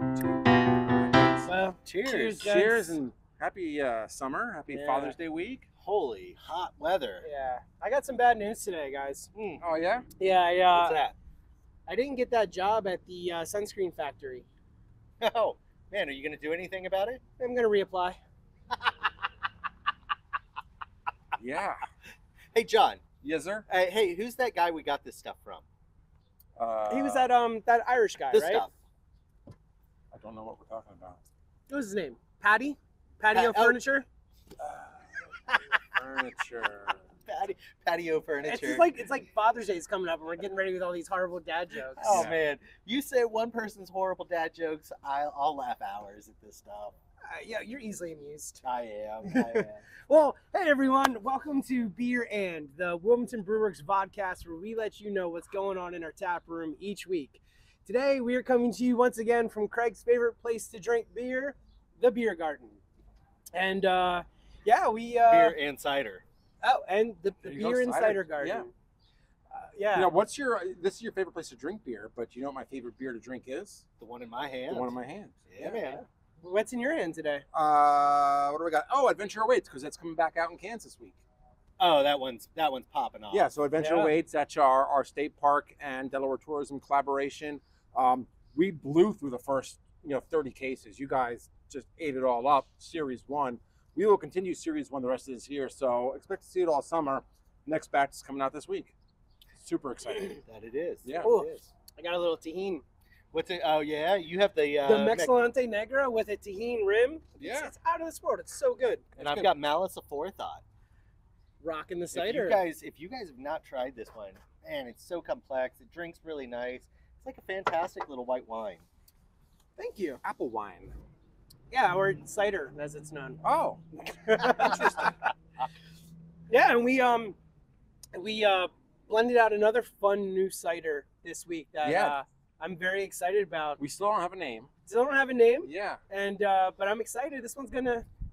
Cheers. Cheers, guys. Cheers and happy uh, summer. Happy Yeah. Father's Day week. Holy hot weather. Yeah, I got some bad news today, guys. Mm, Oh yeah. Yeah, yeah. What's that? I didn't get that job at the uh, sunscreen factory. Oh, man, are you going to do anything about it? I'm gonna reapply. Yeah. Hey, John. Yes, sir. Uh, hey, who's that guy we got this stuff from? Uh, he was that um that Irish guy, This right? stuff. I don't know what we're talking about. What was his name? Patty. Patio Pat- oh. Furniture. Furniture. Patio, patio It's furniture. just like it's like Father's Day is coming up, and we're getting ready with all these horrible dad jokes. Oh Yeah. man, you say one person's horrible dad jokes, I'll, I'll laugh hours at this stuff. Uh, yeah, you're easily amused. I am. I am. Well, hey everyone, welcome to Beer and the Wilmington Brew Works podcast, where we let you know what's going on in our tap room each week. Today, we are coming to you once again from Craig's favorite place to drink beer, the Beer Garden. And uh, yeah, we uh, Beer and cider. oh, and the, the There go, Beer and cider. Cider Garden. Yeah. Uh, yeah. You know, what's your? This is your favorite place to drink beer, but you know what my favorite beer to drink is? The one in my hand. The one in my hand. Yeah, man. What's in your hand today? Uh, what do we got? Oh, Adventure Awaits because that's coming back out in Kansas week. Oh, that one's that one's popping off. Yeah, so Adventure Yeah. Awaits, that's our, our state park and Delaware Tourism collaboration. Um, we blew through the first, you know, 30 cases. You guys just ate it all up. Series one. We will continue Series one the rest of this year, so expect to see it all summer. Next batch is coming out this week. Super excited. that it is. Yeah. Oh. It is. I got a little Tajin. What's it? Oh yeah, you have the uh, the Mex- Mexilante Negra with a Tajin rim. Yeah. It's, out of this world. It's so good. and I've got Malice Aforethought. Rocking the If cider. you guys, if you guys have not tried this one, man, it's so complex. It drinks really nice. It's like a fantastic little white wine. Thank you. Apple wine. Yeah, or cider, as it's known. Oh, interesting. yeah, and we um we uh blended out another fun new cider this week that Yeah. uh, I'm very excited about. we still don't have a name. Still don't have a name, Yeah. and uh, but I'm excited. This one's gonna